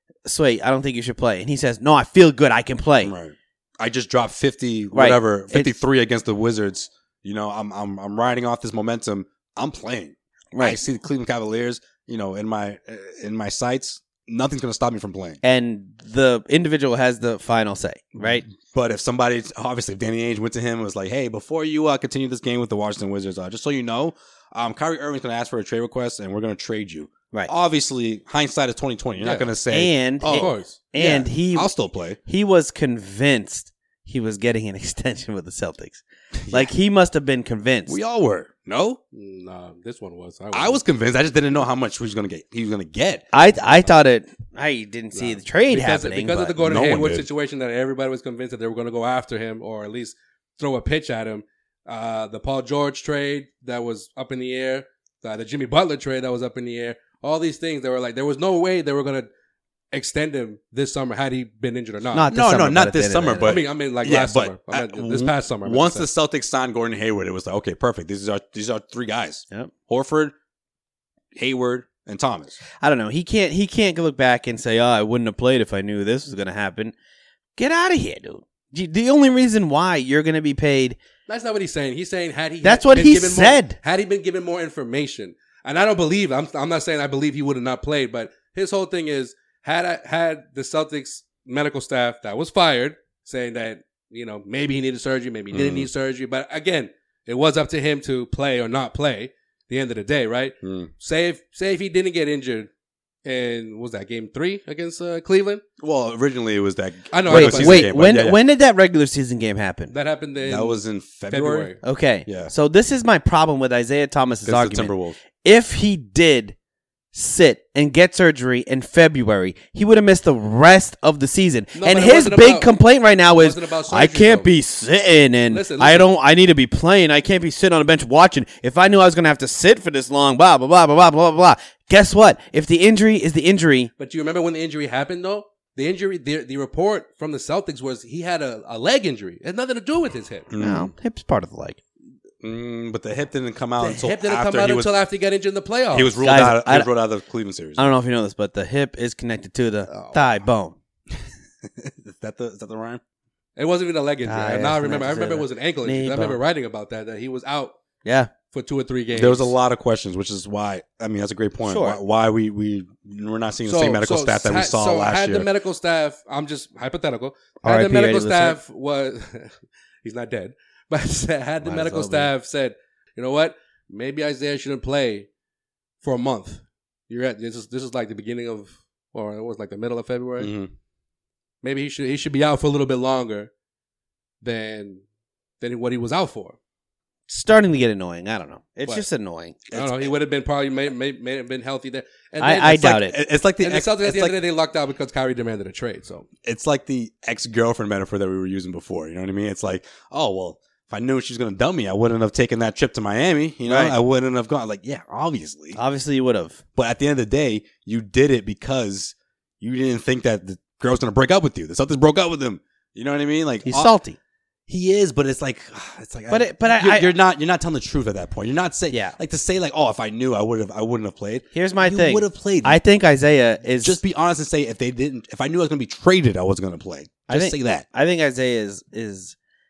Sway, I don't think you should play," and he says, "No, I feel good. I can play." Right. I just dropped fifty, Right. whatever, It- fifty three against the Wizards. You know, I'm I'm I'm riding off this momentum. I'm playing. Right. I see the Cleveland Cavaliers. You know, in my uh, in my sights, nothing's going to stop me from playing. And the individual has the final say, right? But if somebody, obviously, if Danny Ainge went to him and was like, "Hey, before you uh, continue this game with the Washington Wizards, uh, just so you know, um, Kyrie Irving's going to ask for a trade request, and we're going to trade you." Right. Obviously, hindsight is twenty twenty. You're Yeah. not going to Mm-hmm. say, and "Oh, of course, and Yeah, he I'll still play." He was convinced he was getting an extension with the Celtics. Like he must have been convinced. We all were. No, Mm, Nah, this one was. I was convinced. I just didn't know how much he was going to get. He was going to get. I I thought it. I didn't see the trade because, happening because of the but- Gordon no one Hayward did. situation that everybody was convinced that they were going to go after him or at least throw a pitch at him. Uh, the Paul George trade that was up in the air, uh, the Jimmy Butler trade that was up in the air. All these things that were like there was no way they were going to extend him this summer had he been injured or not. Not this No, no, summer, not but at this the end of summer, the- but- I mean, I mean like Yeah, last but summer, I meant at- this past summer. I meant to Once say. the Celtics signed Gordon Hayward, it was like, okay, perfect. These are these are three guys: Horford, Hayward, and Thomas. I don't know. He can't. He can't look back and say, "Oh, I wouldn't have played if I knew this was going to happen." Get out of here, dude. You- The only reason why you're going to be paid, That's not what he's saying. He's saying had he That's had what been he given said. More, had he been given more information, and I don't believe I'm I'm not saying I believe he would have not played, but his whole thing is had I, had the Celtics medical staff that was fired saying that you know maybe he needed surgery, maybe he didn't Mm. need surgery, but again, it was up to him to play or not play. at The end of the day, right? Say if say if he didn't get injured, and was that game three against uh, Cleveland? Well, originally it was that. I know. wait, but- wait. when when did that regular season game happen? that happened? In that was in February. Okay. Yeah. So this is my problem with Isaiah Thomas's Against the argument. Timberwolves. If he did sit and get surgery in February, he would have missed the rest of the season. No, and but it his wasn't big about- complaint right now it is wasn't about surgery, I can't though. be sitting and Listen, I listen. don't I need to be playing. I can't be sitting on a bench watching. If I knew I was going to have to sit for this long, blah blah blah blah blah blah blah. blah. Guess what? If the injury is the injury, But do you remember when the injury happened though? The injury, the, the report from the Celtics was he had a, a leg injury. It had nothing to do with his hip. no, hip's part of the leg. Mm, but the hip didn't come out The until hip didn't after come out he was until after he got injured in the playoffs. he was ruled Guys, out. I- He was ruled out of the Cleveland series. I don't know if you know this, but the hip is connected to the Oh, thigh bone. Is that the is that the rhyme? It wasn't even a leg injury. Ah, now yes, I remember. I that's remember it. it was an ankle injury. Knee I remember bone. writing about that that he was out Yeah. for two or three games. There was a lot of questions, which is why I mean that's a great point. Sure. Why, why we we we're not seeing the So- same medical so staff that we had- saw so last had year. the medical staff, I'm just hypothetical. Had the R.I.P. medical Eddie Lassette. staff was, he's not dead, but had the Might as medical well be. staff said, you know what, maybe Isaiah shouldn't play for a month. You're at this is this is like the beginning of, or it was like the middle of February. Mm-hmm. Mhm. Maybe he should he should be out for a little bit longer than than what he was out for. Starting to get annoying. I don't know. It's But- just annoying. I don't know. He would have been probably may, may, may have been healthy there. And I- then I it's like- doubt it. It's like the and the ex- Celtics at it's the end like- of the day they locked out because Kyrie demanded a trade. So it's like the ex girlfriend metaphor that we were using before. You know what I mean? It's like, oh well, if I knew she was gonna dump me, I wouldn't have taken that trip to Miami. You know, Right. I wouldn't have gone. Like, yeah, obviously. Uh-huh. Obviously, you would have. But at the end of the day, you did it because you didn't think that the girl's gonna break up with you. The Celtics broke up with him. You know what I mean? Like uh, He's Uh, all- salty. He is, but it's like it's like. But I- it- but I- you're, I- you're not you're not telling the truth at that point. You're not saying Yeah. like to say like oh if I knew I would have I wouldn't have played. Here's my You thing. would have played. I think Isaiah is just be honest and say if they didn't if I knew I was gonna be traded I was gonna play. Just I think, say that. I think Isaiah is is